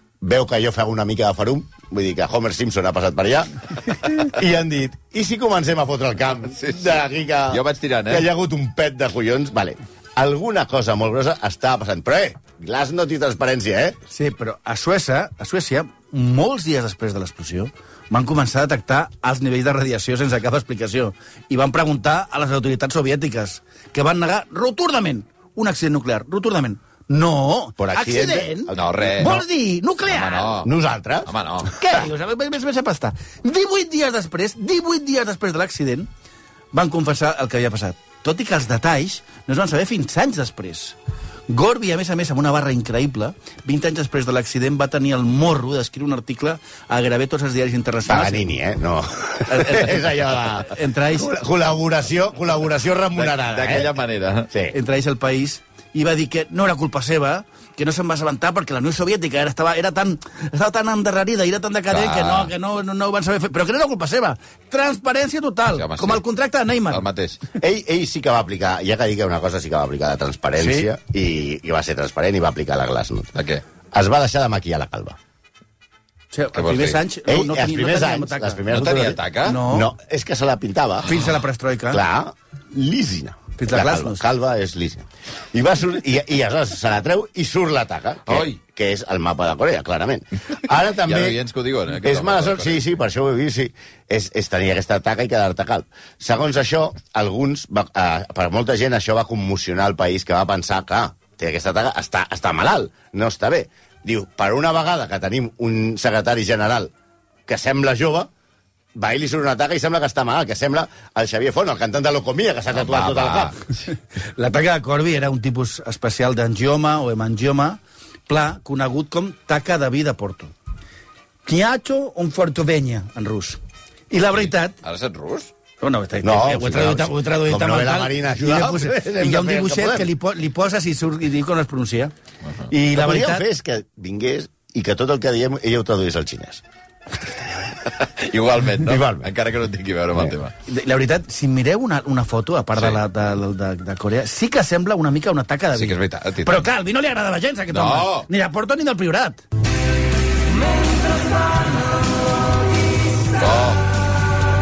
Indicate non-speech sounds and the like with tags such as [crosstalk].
veu que jo fa una mica de farum, vull dir que Homer Simpson ha passat per allà, i han dit, i si comencem a fotre el camp Sí, sí. d'aquí que... Jo vaig tirant, eh? Que hi ha hagut un pet de collons, vale. Alguna cosa molt grossa estava passant. Però, eh, Glasnost i transparència, eh? Sí, però a Suècia, a Suècia, molts dies després de l'explosió, van començar a detectar els nivells de radiació sense cap explicació i van preguntar a les autoritats soviètiques, que van negar rotundament un accident nuclear, rotundament. No, Por accidente? accident? No, res. Vols dir nuclear? Home, no. Nosaltres? Home, no. Què dius? A veure, Més, més a pastar. 18 dies després, 18 dies després de l'accident, van confessar el que havia passat. Tot i que els detalls no es van saber fins anys després. Gorby, a més a més, amb una barra increïble, 20 anys després de l'accident va tenir el morro d'escriure un article a gairebé tots els diaris internacionals. Paganini, eh? No. [laughs] eh, és allò de... Entre ells- Col- Col·laboració, col·laboració D'aqu- remunerada, D'aquella eh? manera. Sí. entre ells el país, i va dir que no era culpa seva, que no se'n va assabentar perquè la Unió Soviètica era, estava, era tan, estava tan endarrerida i era tan decadent Clar. que no, que no, no, no ho van saber fer. Però que no era culpa seva. Transparència total, Sí, home, com sí. el contracte de Neymar. El mateix. Ell, ell sí que va aplicar, ja que dic una cosa, sí que va aplicar la transparència sí? i, i va ser transparent i va aplicar la glasnost. De què? Es va deixar de maquillar la calva. O sigui, Què els vols primers dir? anys... Ell, els tenia- primers tenia anys, taca. les primeres No tenia fotografies- taca? No. No, és que se la pintava. Fins a la perestroika. Clar, lísina. Fins la calva, glasnost. calva és lísina. I, va sur i, i aleshores se la treu i surt la taca, que, Oi. que és el mapa de Corea, clarament. [laughs] Ara Hi també... ha oients que ho diuen, eh, que és és el mala mapa de sort, sí, Corea. sí, per això ho he vist, sí. És, és tenir aquesta taca i quedar-te calb. Segons això, alguns... Va, eh, per molta gent això va commocionar el país, que va pensar que ah, té aquesta taca, està, està malalt, no està bé. Diu, per una vegada que tenim un secretari general que sembla jove, va i li surt una taca i sembla que està malalt, que sembla el Xavier Font, el cantant de Locomia, que s'ha tatuat tota tot el cap. La taca de Corby era un tipus especial d'angioma o hemangioma pla, conegut com taca de vi de Porto. Quiacho un fortovenya, en rus. I la veritat... Ara saps rus? No, Oh, no, està, No, no, ho he traduït, com ho he traduït amb el novela tal, marina, i, li he ajuda'm, posat- hem i hi de ha un fer el que dibuixet podem. que li, po li poses i, surt, i diu com es pronuncia. I I la la veritat... veritat... fer és que vingués i que tot el que diem ella ho traduís al xinès. [laughs] Igualment, no? Igualment. Eh. Encara que no tingui a veure amb el tema. La veritat, si mireu una, una foto, a part Sí. sí. de, la, de, de, de Corea, sí que sembla una mica una taca de vi. Sí que és veritat, i tant. Però clar, al vi no li agradava gens, aquest No. home. Ni de Porto ni del Priorat. No,